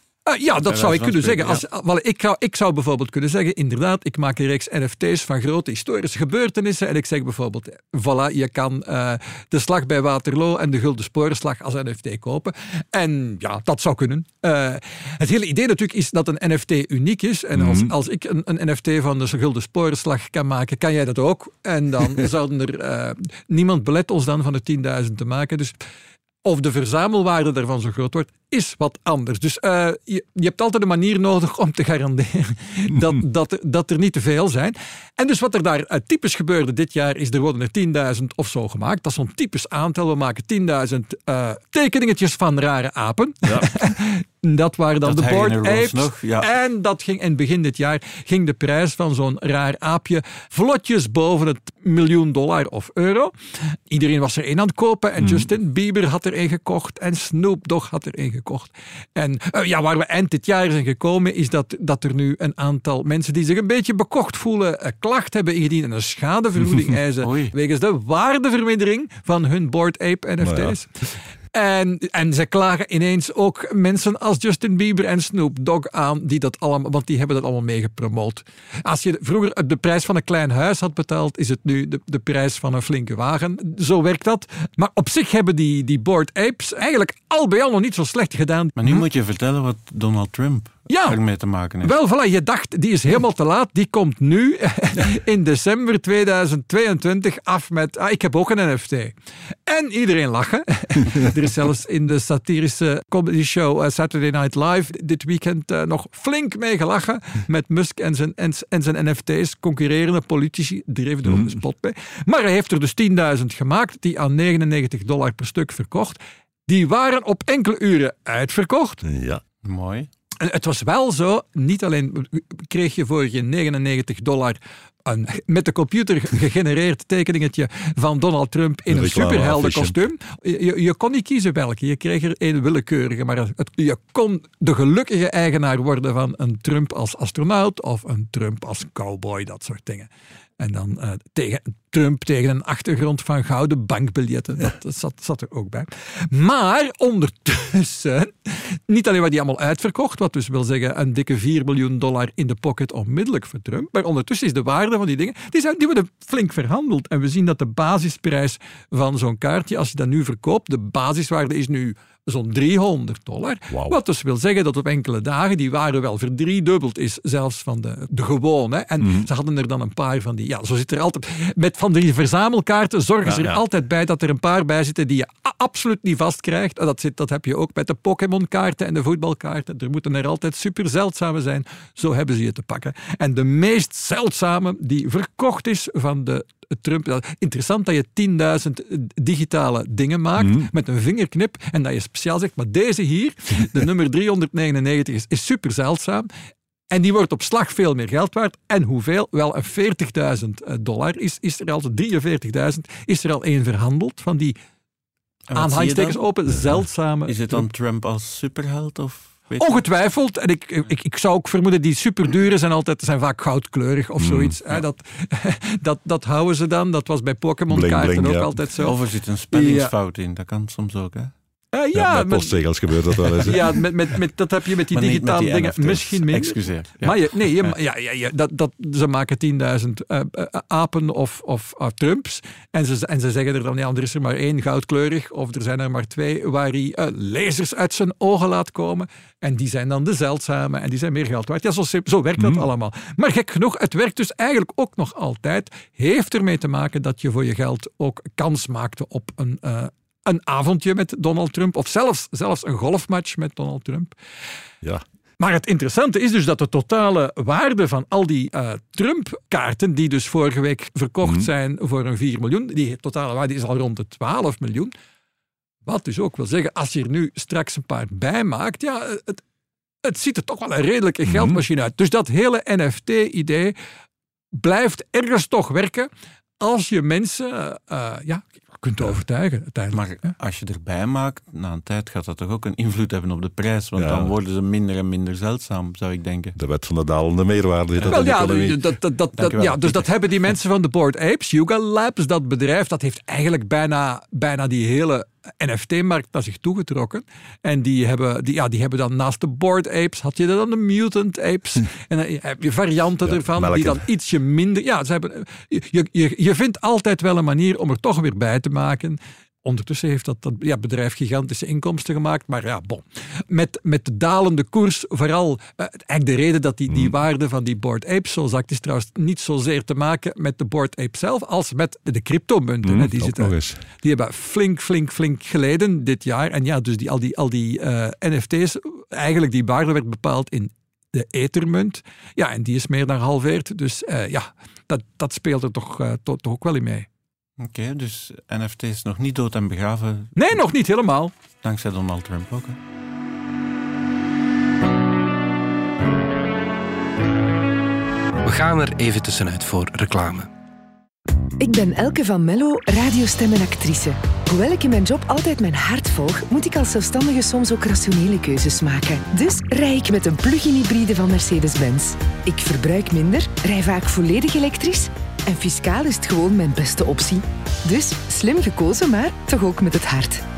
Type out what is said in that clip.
Eh, ja, dat zou ik kunnen zeggen. Als, ik, zou, ik zou bijvoorbeeld kunnen zeggen, inderdaad, ik maak een reeks NFT's van grote historische gebeurtenissen. En ik zeg bijvoorbeeld, voilà, je kan eh, de slag bij Waterloo en de Gulden Sporenslag als NFT kopen. En ja, dat zou kunnen. Eh, het hele idee natuurlijk is dat een NFT uniek is. En als, als ik een, een NFT van de Gulden Sporenslag kan maken, kan jij dat ook. En dan zouden er... eh, niemand belet ons dan van de 10.000 te maken. Dus of de verzamelwaarde daarvan zo groot wordt, is wat anders. Dus eh, je, je hebt altijd een manier nodig om te garanderen dat, dat, er- dat er niet te veel zijn. En dus wat er daar typisch gebeurde dit jaar, is er worden er 10.000 of zo gemaakt. Dat is zo'n typisch aantal. We maken 10.000 eh, tekeningetjes van rare apen. dat waren dan Dat de board apes. nog, ja. En dat ging, in begin dit jaar ging de prijs van zo'n raar aapje vlotjes boven het miljoen dollar of euro. Iedereen was er één aan het kopen. En Justin Bieber had er één gekocht. En Snoop Dogg had er één gekocht. En eh, ja, waar we eind dit jaar zijn gekomen, is dat, dat er nu een aantal mensen die zich een beetje bekocht voelen, eh, klacht hebben ingediend en een schadevergoeding eisen. Wegens de waardevermindering van hun Board Ape NFT's. En, en ze klagen ineens ook mensen als Justin Bieber en Snoop Dogg aan, die dat allemaal, want die hebben dat allemaal mee gepromoot. Als je vroeger de prijs van een klein huis had betaald, is het nu de, de prijs van een flinke wagen. Zo werkt dat. Maar op zich hebben die, die Bored Apes eigenlijk al bij al nog niet zo slecht gedaan. Maar nu moet je vertellen wat Donald Trump Ja. ermee te maken heeft. Wel, voilà, je dacht, die is helemaal te laat. Die komt nu in december 2022 af met, ah, ik heb ook een NFT. En iedereen lachen. er is zelfs in de satirische comedy show eh, Saturday Night Live dit weekend eh, nog flink mee gelachen met Musk en zijn, en, en zijn NFT's. Concurrerende politici dreven er op de spot bij. Maar hij heeft er dus 10.000 gemaakt, die aan 99 dollar per stuk verkocht. Die waren op enkele uren uitverkocht. Ja. Mooi. Het was wel zo, niet alleen kreeg je voor je 99 dollar een met de computer gegenereerd tekeningetje van Donald Trump in Een een reclame superheldenkostuum. Je, je, je kon niet kiezen welke, je kreeg er een willekeurige, maar het, je kon de gelukkige eigenaar worden van een Trump als astronaut of een Trump als cowboy, dat soort dingen. En dan eh, tegen, Trump tegen een achtergrond van gouden bankbiljetten. Dat zat, zat er ook bij. Maar ondertussen, niet alleen waren die allemaal uitverkocht, wat dus wil zeggen een dikke 4 miljoen dollar in de pocket onmiddellijk voor Trump. Maar ondertussen is de waarde van die dingen, die, zijn, die worden flink verhandeld. En we zien dat de basisprijs van zo'n kaartje, als je dat nu verkoopt, de basiswaarde is nu zo'n 300 dollar. Wat dus wil zeggen dat op enkele dagen die waarde wel verdriedubbeld is, zelfs van de, de gewone. En Mhm. ze hadden er dan een paar van die, ja, zo zit er altijd, met van die verzamelkaarten zorgen Ja, ze er ja. altijd bij dat er een paar bij zitten die je absoluut niet vastkrijgt. En Dat, zit, dat heb je ook met de Pokémon-kaarten en de voetbalkaarten. Er moeten er altijd super zeldzame zijn. Zo hebben ze je te pakken. En de meest zeldzame die verkocht is van de Trump. Interessant dat je 10.000 digitale dingen maakt Mhm. met een vingerknip en dat je speciaal zegt, maar deze hier, de nummer 399, is, is super zeldzaam. En die wordt op slag veel meer geld waard. En hoeveel? Wel, een 40.000 dollar is, is er al, 43.000 is er al één verhandeld van die dan? open, zeldzame. Is het dan Trump als superheld? Of? Ongetwijfeld. En ik, ik, ik zou ook vermoeden, die superduren zijn altijd zijn vaak goudkleurig of zoiets. hè. Dat, dat, dat houden ze dan. Dat was bij Pokémon Bling, kaarten bling, ook ja. altijd zo. Of er zit een spellingsfout in. Dat kan soms ook, hè? Eh, Ja, ja, met met- postzegels gebeurt dat wel eens. ja met, met, met, dat heb je met die Maar niet met digitale die dingen NFT's. misschien minder. Excuseer. Ja. Maar je, nee, je, ja, ja, ja, dat, dat, ze maken 10.000 eh, eh, apen of, of Trumps. En ze, en ze zeggen er dan, ja, er is er maar één goudkleurig. Of er zijn er maar twee waar hij lasers uit zijn ogen laat komen. En die zijn dan de zeldzame en die zijn meer geld waard. Ja, zo, zo werkt dat allemaal. Maar gek genoeg, het werkt dus eigenlijk ook nog altijd. Heeft ermee te maken dat je voor je geld ook kans maakte op een... eh, een avondje met Donald Trump, of zelfs, zelfs een golfmatch met Donald Trump. Ja. Maar het interessante is dus dat de totale waarde van al die eh, Trump-kaarten, die dus vorige week verkocht zijn voor een 4 miljoen, die totale waarde is al rond de 12 miljoen. Wat dus ook wil zeggen, als je er nu straks een paar bij maakt, ja, het, het ziet er toch wel een redelijke geldmachine uit. Dus dat hele NFT-idee blijft ergens toch werken als je mensen eh, eh, ja, kunt overtuigen uiteindelijk. Maar als je erbij maakt, na een tijd gaat dat toch ook een invloed hebben op de prijs. Want Ja. dan worden ze minder en minder zeldzaam, zou ik denken. De wet van de dalende meerwaarde. Wel ja, economie. dat, dat, dat, dat, Dankjewel, ja, dus dat hebben die mensen van de Board Apes, Yuga Labs, dat bedrijf, dat heeft eigenlijk bijna, bijna die hele NFT-markt naar zich toegetrokken. En die hebben, die, ja, die hebben dan naast de Board Apes, had je dan de Mutant Apes. en dan heb je varianten Ja, ervan, melken. die dan ietsje minder... Ja, ze hebben, je, je, je vindt altijd wel een manier om er toch weer bij te maken. Ondertussen heeft dat, dat ja, bedrijf gigantische inkomsten gemaakt. Maar ja, bon. Met, met de dalende koers, vooral eh, eigenlijk de reden dat die, die Hmm. waarde van die Board Apes zo zakt, is trouwens niet zozeer te maken met de Board Ape zelf, als met de cryptomunten. Hm, die, zitten, die hebben flink, flink, flink geleden dit jaar. En ja, dus die, al die, al die eh, NFT's, eigenlijk die waarde werd bepaald in de ethermunt. Ja, en die is meer dan halveerd. Dus eh, ja, dat, dat speelt er toch, toch, toch ook wel in mee. Oké, dus NFT is nog niet dood en begraven, Nee, nog niet helemaal. dankzij Donald Trump ook. Hè? We gaan er even tussenuit voor reclame. Ik ben Elke van Mello, radiostem en actrice. Hoewel ik in mijn job altijd mijn hart volg, moet ik als zelfstandige soms ook rationele keuzes maken. Dus rij ik met een plug-in hybride van Mercedes-Benz. Ik verbruik minder, rij vaak volledig elektrisch en fiscaal is het gewoon mijn beste optie. Dus slim gekozen, maar toch ook met het hart.